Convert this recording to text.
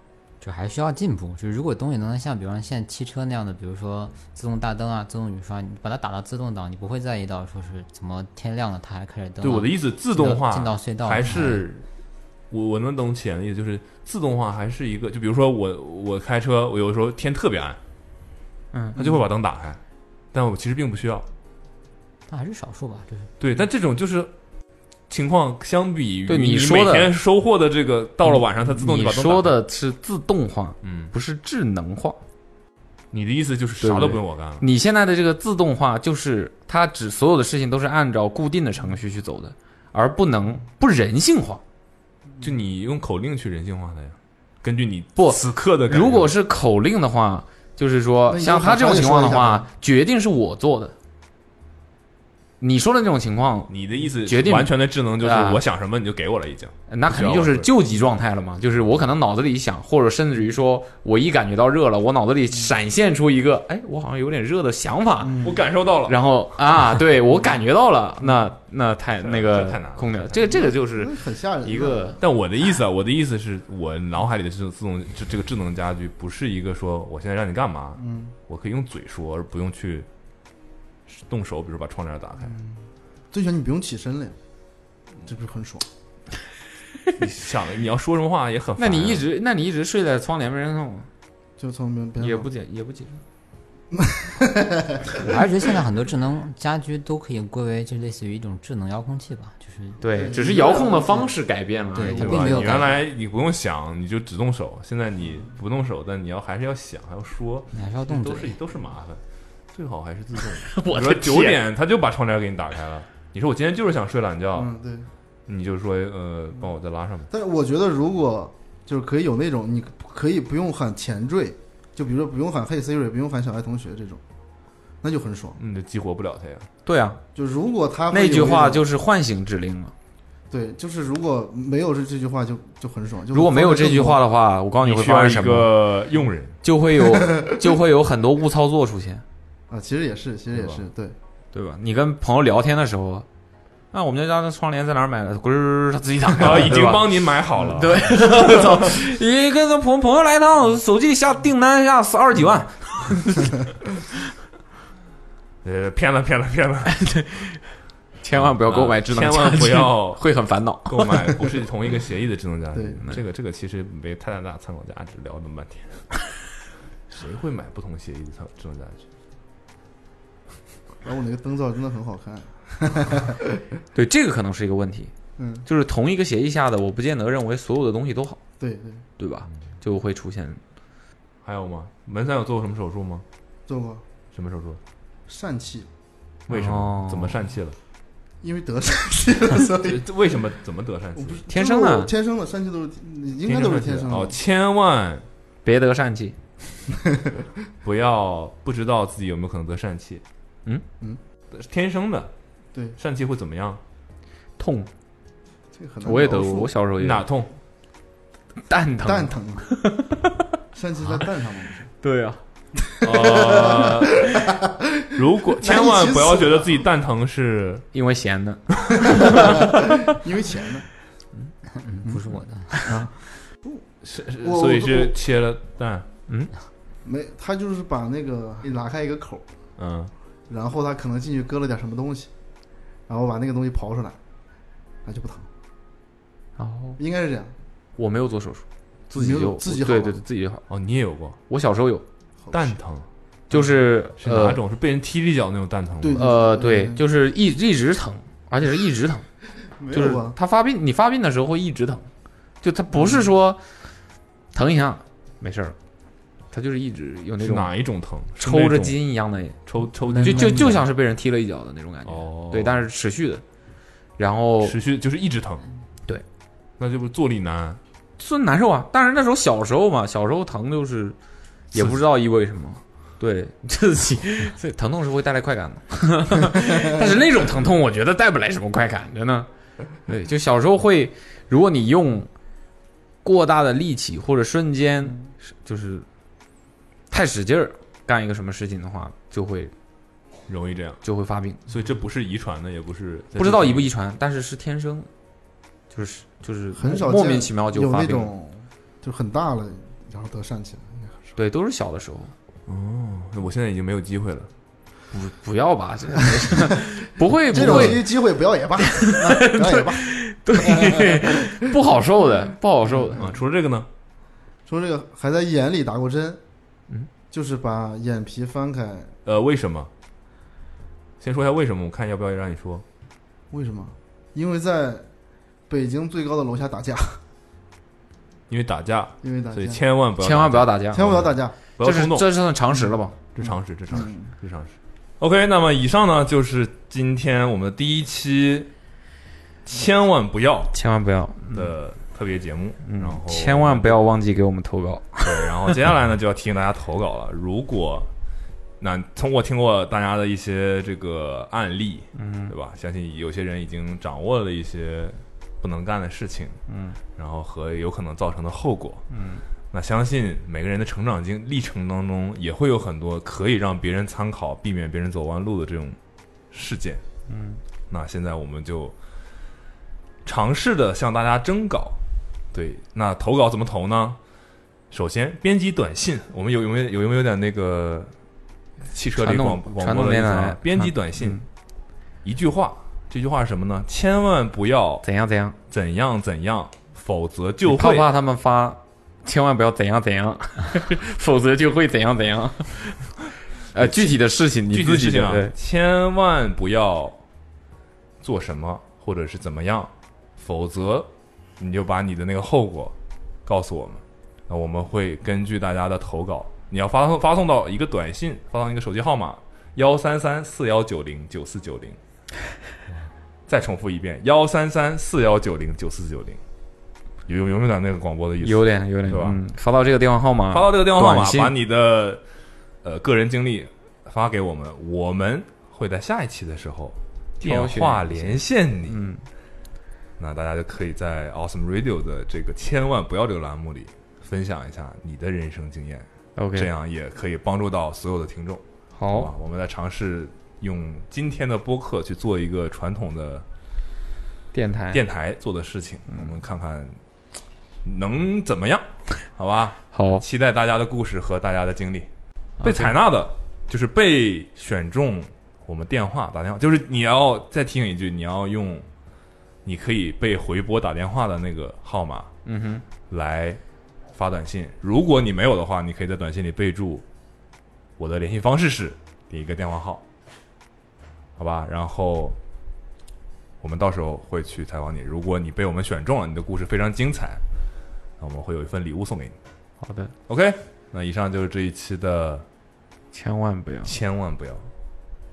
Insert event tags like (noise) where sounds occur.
就还需要进步。就是如果东西能像，比方现在汽车那样的，比如说自动大灯啊、自动雨刷，你把它打到自动档，你不会在意到说是怎么天亮了它还开着灯啊、对我的意思，自动化进到进到隧道还是我我能懂浅的意思，就是自动化还是一个，就比如说我我开车，我有时候天特别暗，嗯，它就会把灯打开，但我其实并不需要。那还是少数吧，就是对，但这种就是情况，相比于对你说的每天收获的这个，到了晚上它自动就你把灯打开。说的是自动化，嗯，不是智能化。你的意思就是对啥对都不用我干了？你现在的这个自动化，就是它只所有的事情都是按照固定的程序去走的，而不能不人性化。就你用口令去人性化它呀，根据你不此刻的感觉如果是口令的话，就是那说你就像他这种情况的好好地话，决定是我做的。你说的这种情况，你的意思决定完全的智能就是啊我想什么你就给我了，已经。那肯定就是救急状态了嘛，就是我可能脑子里想，或者甚至于说我一感觉到热了，我脑子里闪现出一个，哎，我好像有点热的想法，嗯我感受到了，然后啊，对我感觉到了， (laughs) 那那太那个啊这太难了空调，这个这个就是很吓人的一个，但我的意思啊，我的意思是我脑海里的这种自动这这个智能家居，不是一个说我现在让你干嘛，嗯，我可以用嘴说，而不用去动手，比如把窗帘打开。最起码你不用起身了呀，这不是很爽？你想你要说什么话也很那烦啊、你一直那你一直睡在窗帘没人弄，就从别别也不解也不解释， (laughs) 我还是觉得现在很多智能家居都可以归为就类似于一种智能遥控器吧，就是对，只是遥控的方式改变了而对，已，。它对并吧？没有你改原来你不用想，你就只动手，现在你不动手，但你要还是要想，还要说，你还是要动都嘴是都是麻烦。最好还是自动 (laughs) 我你说的九天点他就把窗帘给你打开了，你说我今天就是想睡懒觉，嗯，对。你就说呃帮我再拉上吧。但是我觉得，如果就是可以有那种，你可以不用喊前缀，就比如说不用喊 Hey Siri，不用喊小爱同学这种，那就很爽。你就激活不了他呀。对啊，就如果他会有那句话一种就是唤醒指令嘛。对，就是如果没有这这句话就就很爽。就如果没有这句话的话，我告诉你会发生什么？你需要一个佣人， (laughs) 就 (laughs) 会有就会有很多误操作 (laughs) 出现，啊，其实也是，其实也是对。对吧？你跟朋友聊天的时候，啊，我们家的窗帘在哪儿买的？ (laughs) 咕噜，他自己打开了，啊已经对吧帮您买好了对， (laughs) 操！一个朋朋友来一趟，手机下订单下二十几 (laughs) 万，呃，骗了骗了骗了， (laughs) 千万不要购买智能家啊居，千万不要会很烦恼。购买不是同一个协议的智能家居对，这个这个其实没太大参考价值，聊了那么半天，谁会买不同协议的智能家居？然后我那个灯罩真的很好看，对，这个可能是一个问题。嗯，就是同一个协议下的，我不见得认为所有的东西都好，对对，对吧？就会出现还有吗？门三有做过什么手术吗？做过什么手术？疝气，为什么？哦怎么疝气了？因为得疝气了，所 (laughs) 以这为什么？怎么得疝气我不是？天生的天生的疝气都是应该都是天生疝气哦，的。千万别得 (laughs) 疝气。不要不知道自己有没有可能得疝气。嗯嗯，天生的对，疝气会怎么样？痛，这个很难我也得描过，述我小时候也哪痛？蛋疼。蛋疼，疝气在蛋上吗？对啊，呃， (laughs) 如果 (laughs) 难以千万启齿不要觉得自己蛋疼是因为咸 (laughs) 的。 (laughs) 因为钱呢？ (laughs) 不是我的，嗯 (laughs) 是，是我所以我是切了蛋，没，他就是把那个拉开一个口，嗯，然后他可能进去搁了点什么东西，然后把那个东西刨出来，那就不疼，哎然后应该是这样。我没有做手术，自己你没有就自己好对吗对对，自己就好。哦，你也有过我小时候有，蛋疼，就是是哪呃种？是被人踢了一脚那种蛋疼吗？对呃，对，嗯就是一一直疼，而且是一直疼，没就是有啊，它发病，你发病的时候会一直疼，就它不是说疼一下没事儿了，它就是一直有那是种哪一种疼？是抽那着种筋一样的，嗯抽抽就筋就就像是被人踢了一脚的那种感觉，哦，对，但是持续的，然后持续就是一直疼，对，那就不是坐立难，就难受啊。但是那时候小时候嘛，小时候疼就是也不知道意味什么。对， (laughs) 自己这疼痛是会带来快感的， (laughs) 但是那种疼痛我觉得带不来什么快感，真的。对，就小时候会，如果你用过大的力气或者瞬间嗯就是太使劲儿干一个什么事情的话，就会容易这样，就会发病。所以这不是遗传的，也不是不知道遗不遗，遗传，但是是天生的，就是就是很少莫见名其妙就有发那病了。种就很大了，然后得疝气了。应该对，都是小的时候。哦那我现在已经没有机会了，不不要吧，这不会这不种会，机机会不要也 (laughs) 罢，啊不要也罢。对， (laughs) 不好受的，不好受的。啊，除了这个呢，说这个还在眼里打过针，嗯，就是把眼皮翻开， (laughs) 呃，为什么？先说一下为什么，我看要不要让你说。为什么？因为在北京最高的楼下打架，因为打架，因为打所架，以千千万不要，千万不要，要打架，万不要打架。不要这是冲动，这是算常识了吧？这常识，这常识。嗯，日常是。OK，那么以上呢就是今天我们的第一期“千万不要千万不要，”哦的特别节目，嗯然后，千万不要忘记给我们投稿。对，然后接下来呢就要提醒大家投稿 (laughs) 了。如果那通过听过大家的一些这个案例，嗯，对吧？相信有些人已经掌握了一些不能干的事情，嗯，然后和有可能造成的后果，嗯。那相信每个人的成长经历程当中，也会有很多可以让别人参考、避免别人走弯路的这种事件。嗯，那现在我们就尝试的向大家征稿。对，那投稿怎么投呢？首先，编辑短信，我们有有没有有有没有点那个汽车里传统广广传统播的意思电啊台？编辑短信，嗯一句话，这句话是什么呢？千万不要怎样怎样，怎样怎样，否则就你怕会不怕他 (laughs) 们发？千万不要怎样怎样，否则就会怎样怎样。呃，具体的事情你具体的自己事情啊对，千万不要做什么或者是怎么样，否则你就把你的那个后果告诉我们，那我们会根据大家的投稿，你要发送发送到一个短信，发送一个手机号码幺三三四幺九零九四九零， (laughs) 再重复一遍幺三三四幺九零九四九零。有有有没有点那个广播的意思？ (laughs) 有点有点对吧？嗯，发到这个电话号码，发到这个电话号码短，信把你的呃个人经历发给我们，我们会在下一期的时候电挑选话连线你。嗯，那大家就可以在 Awesome Radio 的这个“千万不要”这个栏目里分享一下你的人生经验。 OK 这样也可以帮助到所有的听众。好吧我们来尝试用今天的播客去做一个传统的电台嗯电台做的事情，我们看看能怎么样，好吧？好，期待大家的故事和大家的经历。啊被采纳的，就是被选中，我们电话打电话，就是你要再提醒一句，你要用你可以被回拨打电话的那个号码嗯哼，来发短信。如果你没有的话，你可以在短信里备注我的联系方式是第一个电话号，好吧？然后我们到时候会去采访你。如果你被我们选中了，你的故事非常精彩，那我们会有一份礼物送给你。好的 OK，那以上就是这一期的，千万不要，千万不要，